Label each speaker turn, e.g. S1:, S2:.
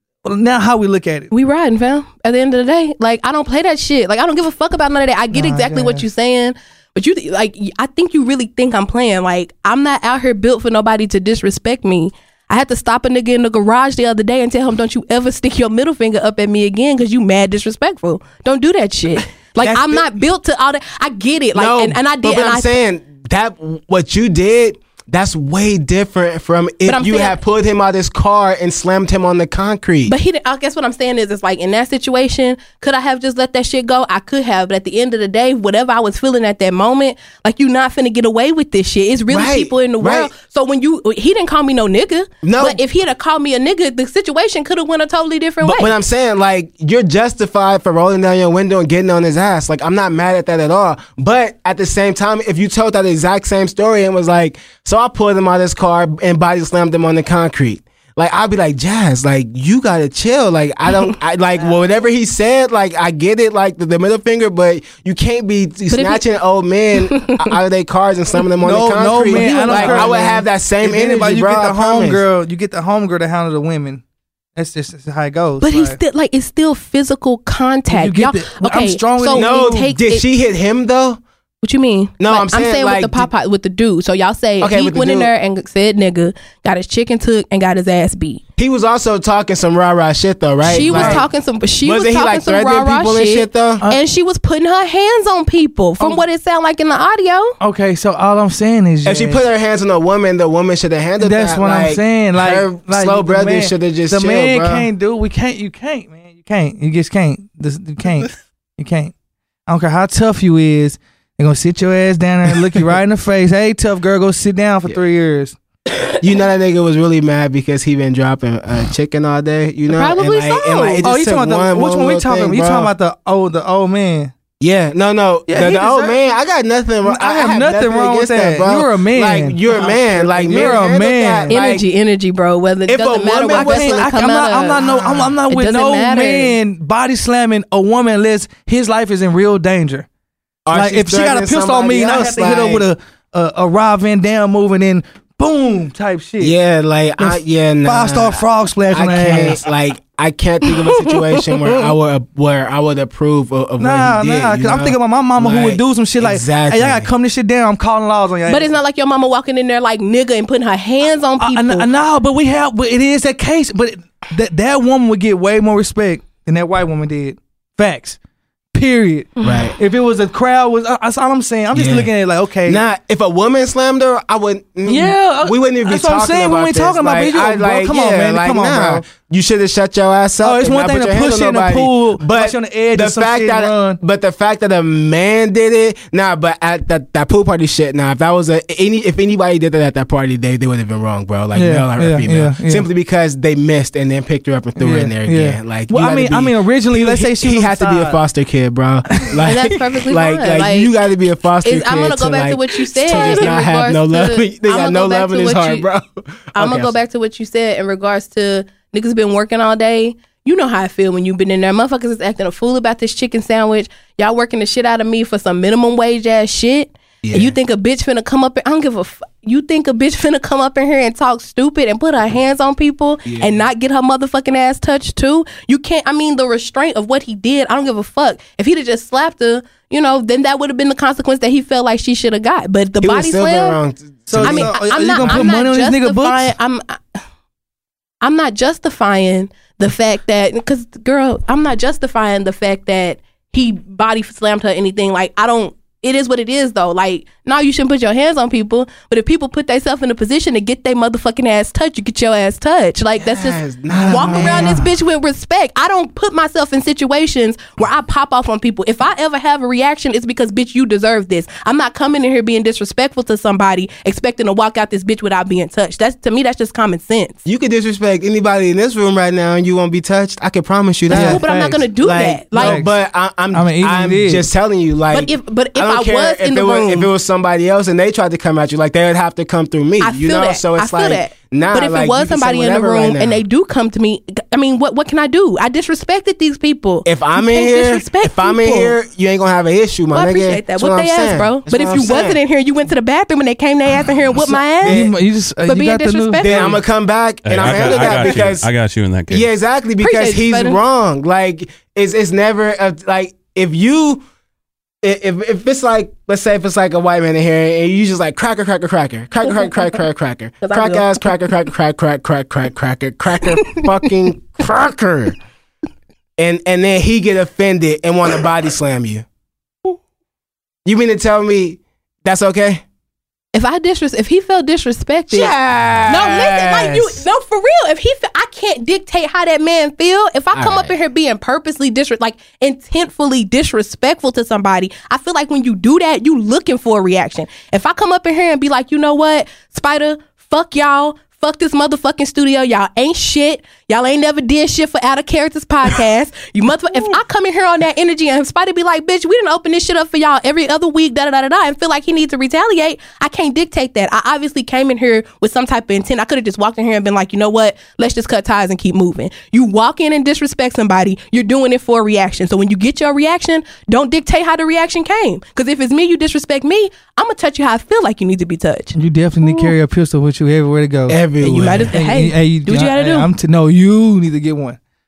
S1: Well, now how we look at it?
S2: we riding, fam. At the end of the day, like I don't play that shit. Like I don't give a fuck about none of that. I get exactly what you're saying, but you like I think you really think I'm playing. Like I'm not out here built for nobody to disrespect me. I had to stop a nigga in the garage the other day and tell him, "Don't you ever stick your middle finger up at me again, because you mad disrespectful. Don't do that shit." Like
S3: That's
S2: I'm
S3: the-
S2: not built to all that. I get it. Like and, and I
S3: But,
S2: did.
S3: what
S2: and
S3: I'm
S2: I-
S3: saying that what you did. That's way different from if
S2: I'm
S3: you
S2: saying-
S3: had pulled him out of his car and slammed him on the concrete.
S2: But he didn't. I guess what I'm saying is, it's like in that situation, could I have just let that shit go? I could have. But at the end of the day, whatever I was feeling at that moment, like you're not finna get away with this shit. It's really
S3: Right,
S2: people in the
S3: right.
S2: world. So when you, he didn't call me no nigga.
S3: No.
S2: But if he had called me a nigga, the situation could have went a totally different
S3: But
S2: way.
S3: when I'm saying like you're justified for rolling down your window and getting on his ass, like I'm not mad at that at all. But at the same time, if you told that exact same story and was like, so I pulled him out of his car and body slammed him on the concrete. Like I'd be like, Jazz, like you gotta chill. Like I don't, I like whatever he said. Like I get it, like the, the middle finger, but you can't be snatching old men out of their cars and slamming them on
S1: No,
S3: the
S1: no,
S3: concrete.
S1: man. I don't
S3: like
S1: care,
S3: I would
S1: man.
S3: have that same
S1: If
S3: energy,
S1: anybody, you
S3: bro.
S1: get
S3: I
S1: the
S3: promise.
S1: home girl, you get the home girl to handle the women. That's just that's how it goes.
S2: But he's
S1: like-
S2: still like it's still physical
S1: You
S2: contact.
S1: get
S2: Y'all,
S1: the- I'm
S2: okay,
S1: stronger
S2: so
S1: than
S3: No,
S2: it takes
S3: did
S2: it-
S3: she hit him though?
S2: What you mean?
S3: No,
S2: Like,
S3: I'm saying,
S2: with the
S3: like,
S2: Popeye with the dude. So y'all say
S3: Okay,
S2: he
S3: with the
S2: went in
S3: dude.
S2: there and said nigga, got his chicken took and got his ass beat.
S3: He was also talking some rah rah shit though, right?
S2: She
S3: Like,
S2: was talking some. She was
S3: wasn't he,
S2: talking
S3: like,
S2: some rah
S3: threatening
S2: rah
S3: people
S2: shit,
S3: and shit, Uh-huh. Oh. though?
S2: and she was putting her hands on people. From what it sounded like in the audio,
S1: okay. So all I'm saying is,
S3: If she
S1: yes.
S3: put her hands on a woman, the woman should have handled
S1: Oh, That's
S3: that.
S1: what I'm
S3: Like,
S1: saying. Like,
S3: her
S1: like
S3: slow
S1: the
S3: brother
S1: man-
S3: should have just
S1: the
S3: chilled,
S1: man
S3: bro.
S1: can't do. We can't. You can't, man. You can't. You just can't. This, you can't. you can't. I don't care how tough you is. They're gonna sit your ass down there and look you right in the face. Hey, tough girl, go sit down for three years.
S3: You know that nigga was really mad because he been dropping uh, chicken all day. You know,
S2: Probably
S3: and like,
S2: so.
S3: And like, it
S1: oh,
S3: just
S1: you
S3: took
S1: talking about
S3: one,
S1: the, which one we
S3: little
S1: talking?
S3: thing,
S1: you
S3: bro.
S1: talking about the old the old man?
S3: Yeah, no, no.
S1: Yeah, he
S3: the the old
S1: deserve-
S3: man, I got nothing wrong.
S1: I have nothing wrong with
S3: against
S1: that.
S3: bro.
S1: You're a man.
S3: Like you're a man. Like
S1: You're
S3: men handle
S1: a man.
S3: that. Like,
S2: energy, energy, bro. Whether it
S3: if a
S2: doesn't matter
S3: woman
S2: what
S3: was-
S2: vessel
S1: I,
S2: it
S1: am
S2: come
S1: not.
S2: out
S1: I'm
S2: of.
S1: not no. I'm, I'm not
S2: It
S1: with
S2: doesn't
S1: no
S2: matter.
S1: man body slamming a woman unless his life is in real danger.
S3: or
S1: like
S3: she's
S1: if she got a
S3: threatening
S1: pistol on me, and I
S3: somebody
S1: have to hit her
S3: else,
S1: with
S3: like-
S1: a a, a Rob Van Dam move and then boom type shit.
S3: Yeah, like I, yeah, nah.
S1: Five star frog splash
S3: I
S1: on the ass.
S3: can't like I can't think of a situation where I would where I would approve of, of
S1: Nah,
S3: what he did.
S1: nah,
S3: you
S1: because I'm
S3: know?
S1: thinking about my mama who would
S3: Like,
S1: do some shit like,
S3: exactly.
S1: hey, I gotta come this shit down. I'm calling laws on you.
S2: But it's not like your mama walking in there like nigga and putting her hands
S3: Uh,
S2: on
S1: I, I,
S2: people.
S1: I- no, but we have, but it is that case. But it- that that woman would get way more respect than that white woman did. Facts. Period.
S3: Right.
S1: If it was a crowd, was uh, that's all I'm saying. I'm just
S3: Yeah.
S1: looking at it like, okay,
S3: Nah, if a woman slammed her, I would. mm,
S1: Yeah, uh,
S3: we wouldn't even be
S1: that's what
S3: talking
S1: I'm saying. We
S3: about
S1: ain't
S3: this.
S1: talking about,
S3: like,
S1: but you-
S3: I,
S1: bro,
S3: like,
S1: come on,
S3: yeah,
S1: man,
S3: Like,
S1: come on,
S3: nah.
S1: bro.
S3: You should have shut your ass up.
S1: Oh, it's
S3: and
S1: one
S3: not
S1: thing
S3: put
S1: to
S3: your hands
S1: push
S3: on
S1: in the
S3: nobody.
S1: pool,
S3: but
S1: push on the edge or some
S3: fact
S1: shit,
S3: that,
S1: run.
S3: but the fact that a man did it, nah. But at that, that pool party shit, nah. If that was a any, if anybody did that at that party, they they would have been wrong, bro. Like
S1: Yeah,
S3: male or
S1: yeah,
S3: female,
S1: yeah, yeah.
S3: simply because they missed and then picked her up and threw her in there again. Like,
S1: well,
S3: you
S1: I
S3: gotta
S1: mean,
S3: be-
S1: I mean, originally, let's say she
S3: he
S1: was
S3: had to be a
S1: outside.
S3: foster kid, bro. Like
S2: that's perfectly
S3: like,
S2: fine.
S3: Like,
S2: Like,
S3: you got to be a foster kid.
S2: it's- I'm gonna go back to
S3: like,
S2: what you said
S3: To just
S2: in
S3: not have no
S2: regards
S3: love.
S2: to-
S3: they got
S2: I'ma
S3: no
S2: go back
S3: love
S2: to
S3: in his
S2: what
S3: heart,
S2: you-
S3: bro.
S2: I'm
S3: Okay,
S2: gonna go back to what you said in regards to niggas been working all day. You know how I feel when you've been in there. Motherfuckers is acting a fool about this chicken sandwich. Y'all working the shit out of me for some minimum wage ass shit. And you think a bitch finna come up? I don't give a. F- you think a bitch finna come up in here and talk stupid and put her hands on people and not get her motherfucking ass touched too? You can't. I mean, the restraint of what he did. I don't give a fuck. If he'd have just slapped her, you know, then that would have been the consequence that he felt like she should have got. But the
S3: He
S2: body
S3: was still
S2: slam.
S3: been wrong.
S1: So,
S2: I mean,
S1: so,
S2: I-
S1: are you
S2: I'm not,
S1: gonna put
S2: I'm not
S1: money on these nigga books?
S2: justifying- I'm, I'm not justifying the fact that because girl, I'm not justifying the fact that he body slammed her. Anything like I don't. It is what it is though. Like no, you shouldn't put your hands on people. But if people put themselves in a position to get their motherfucking ass touched, you get your ass touched. Like that's
S3: Yes,
S2: just
S3: nah,
S2: walk
S3: man.
S2: around this bitch with respect. I don't put myself in situations where I pop off on people. If I ever have a reaction, it's because bitch, you deserve this. I'm not coming in here being disrespectful to somebody, expecting to walk out this bitch without being touched. That's to me, that's just common sense.
S3: You could disrespect anybody in this room right now, and you won't be touched. I can promise you that.
S2: cool, but I'm not
S1: facts.
S2: gonna do that.
S3: no,
S2: Like,
S3: but I, I'm,
S1: I
S3: I
S1: mean, even
S3: am
S1: did.
S3: just telling you, like,
S2: But if- but if
S3: don't
S2: I
S3: care
S2: was
S3: if
S2: in
S3: it
S2: the
S3: was,
S2: room-
S3: if it was somebody else and they tried to come at you, like they would have to come through me.
S2: I
S3: you
S2: feel
S3: know,
S2: that.
S3: so it's
S2: I feel
S3: like,
S2: that.
S3: nah.
S2: but if
S3: like,
S2: it
S3: you
S2: was
S3: can say
S2: somebody in the
S3: whatever right
S2: room and
S3: now.
S2: they do come to me, I mean, what what can I do? I disrespected these people.
S3: If I'm
S2: You
S3: in
S2: can't
S3: here,
S2: disrespect
S3: if I'm in
S2: people.
S3: here, you ain't gonna have an issue, my
S2: Well, I
S3: nigga.
S2: appreciate that.
S3: That's
S2: What
S3: what
S2: they
S3: I'm
S2: ass,
S3: saying.
S2: bro.
S3: That's
S2: but
S3: what
S2: if
S3: I'm
S2: you
S3: saying.
S2: wasn't in here, you went to the bathroom and they came their ass in here and whooped my ass.
S3: Yeah.
S1: You, you just uh,
S2: But
S1: you
S2: being
S1: got the new.
S2: disrespectful.
S3: then I'm gonna come back and
S4: Hey,
S3: I'm
S4: I, got,
S3: handle
S4: I got
S3: that
S4: you.
S3: because
S4: I got you in that case.
S3: Yeah, exactly. Because
S2: Appreciate you,
S3: he's
S2: Spudder.
S3: wrong. Like it's it's never a, like if you i- if if it's like let's say if it's like a white man in here and you just like cracker cracker cracker cracker cracker cracker cracker cracker
S2: 'Cause I
S3: crack
S2: will.
S3: ass cracker cracker crack crack crack crack cracker cracker fucking cracker. And and then he get offended and want to body slam you. You mean to tell me that's okay?
S2: If I disres, if he felt disrespected,
S3: Yeah.
S2: No, listen, like you, no, for real. If he, fe- I can't dictate how that man feel. If I come up
S3: right.
S2: in here being purposely disres, like intentfully disrespectful to somebody, I feel like when you do that, you looking for a reaction. If I come up in here and be like, you know what, Spider, fuck y'all. Fuck this motherfucking studio. Y'all ain't shit. Y'all ain't never did shit for Out of Characters podcast. You motherfucker. If I come in here on that energy and Spidey be like, bitch, we didn't open this shit up for y'all every other week, da da da da da, and feel like he needs to retaliate, I can't dictate that. I obviously came in here with some type of intent. I could have just walked in here and been like, you know what? Let's just cut ties and keep moving. You walk in and disrespect somebody, you're doing it for a reaction. So when you get your reaction, don't dictate how the reaction came. Because if it's me, you disrespect me, I'm going to touch you how I feel like you need to be touched.
S1: You definitely need to carry a pistol with you everywhere to go.
S3: everywhere.
S2: You might as hey, do what you gotta
S1: hey,
S2: do.
S1: I'm t- no, you need to get one.